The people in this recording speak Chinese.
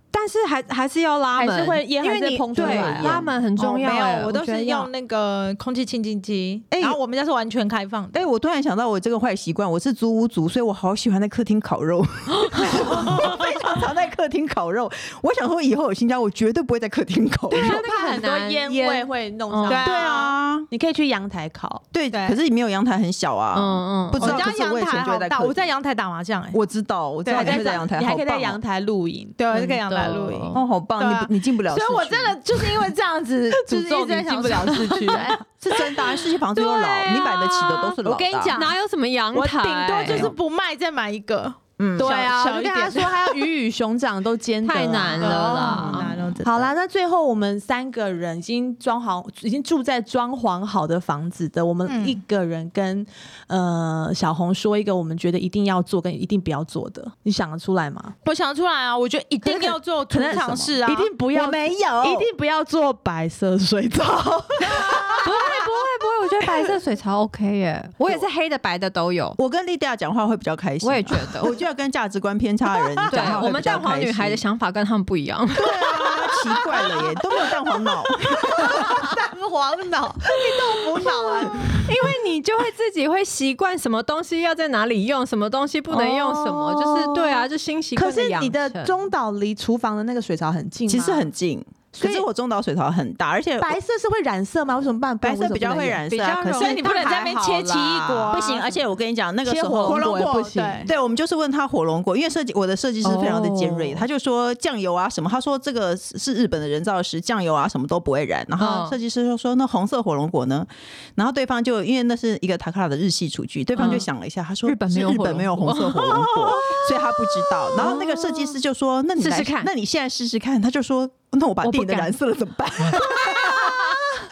但是还还是要拉还门，是会因烟还为是你喷出对来啊拉门很重要没欸。有，我都觉得是要用那个空气清净机，哎然后我们家是完全开放的。哎、我突然想到我这个坏习惯，我是租屋族，所以我好喜欢在客厅烤肉， 我非常常在客厅烤肉。我想说以后有新家，我绝对不会在客厅 烤肉。啊那个很多烟烟味会弄上。对对啊，你可以去阳台烤。对，对可是你没有阳台很小啊，嗯嗯不知我道。家可是阳我以台前就会好在大，客厅我在阳台打麻将，哎，我知道，我知道对你会在阳台，你还可以在好棒哦阳台露营。对，我是跟阳台露营。哦，好棒！对你啊不你进不了市所区，以，我真的就是因为这样子，就是一直在想说市区，是真的啊，市区房子有老，你买得起的都是老的啊。我跟你讲哪有什么阳我顶台，多就是不卖，再买一个。嗯对啊，小我就小一跟他点说他要鱼与熊掌都兼得啊，太难了好啦。难哦啊嗯真的好啦，那最后我们三个人已经装好，已经住在装潢好的房子的，我们嗯一个人跟、呃小红说一个我们觉得一定要做跟一定不要做的，你想得出来吗？我想出来啊，我觉得一定要做土尝试啊，一定不要，我没有，一定不要做白色水槽。不会 不会不会，我觉得白色水槽 OK 耶，我也是黑的白的都有，我跟莉迪亚讲话会比较开心啊。我也觉得 我就要跟价值观偏差的人对啊讲话，我会比们较蛋开黄心。女孩的想法跟他们不一样。对啊，奇怪了耶，都没有蛋黄脑。蛋黄脑，无脑啊！因为你就会自己会习惯什么东西要在哪里用，什么东西不能用什么，哦就是对啊，就新习可 惯。是你的，中岛离厨房的那个水槽很近吗，其实很近，所可以是我中岛水槽很大，而且白色是会染色吗？为什么办？白色比较会染色啊，比较可容易是所以你不能在那边切奇异果啊不行，而且我跟你讲，那个切时火候龙果也不火龙果行。对对，我们就是问他火龙果，因为设计我的设计师非常的尖锐，哦他就说酱油啊什么，他说这个是是日本的人造石，酱油啊什么都不会染。然后嗯设计师就说那红色火龙果呢？然后对方就因为那是一个塔卡拉的日系厨具，对方就想了一下，他说嗯日本是没有日火本龙没有红色火龙果，所以他不知道。然后那个设计师就说那你来试试看那你现在试试看。他就说那我把我不店里的敢染色了怎么办？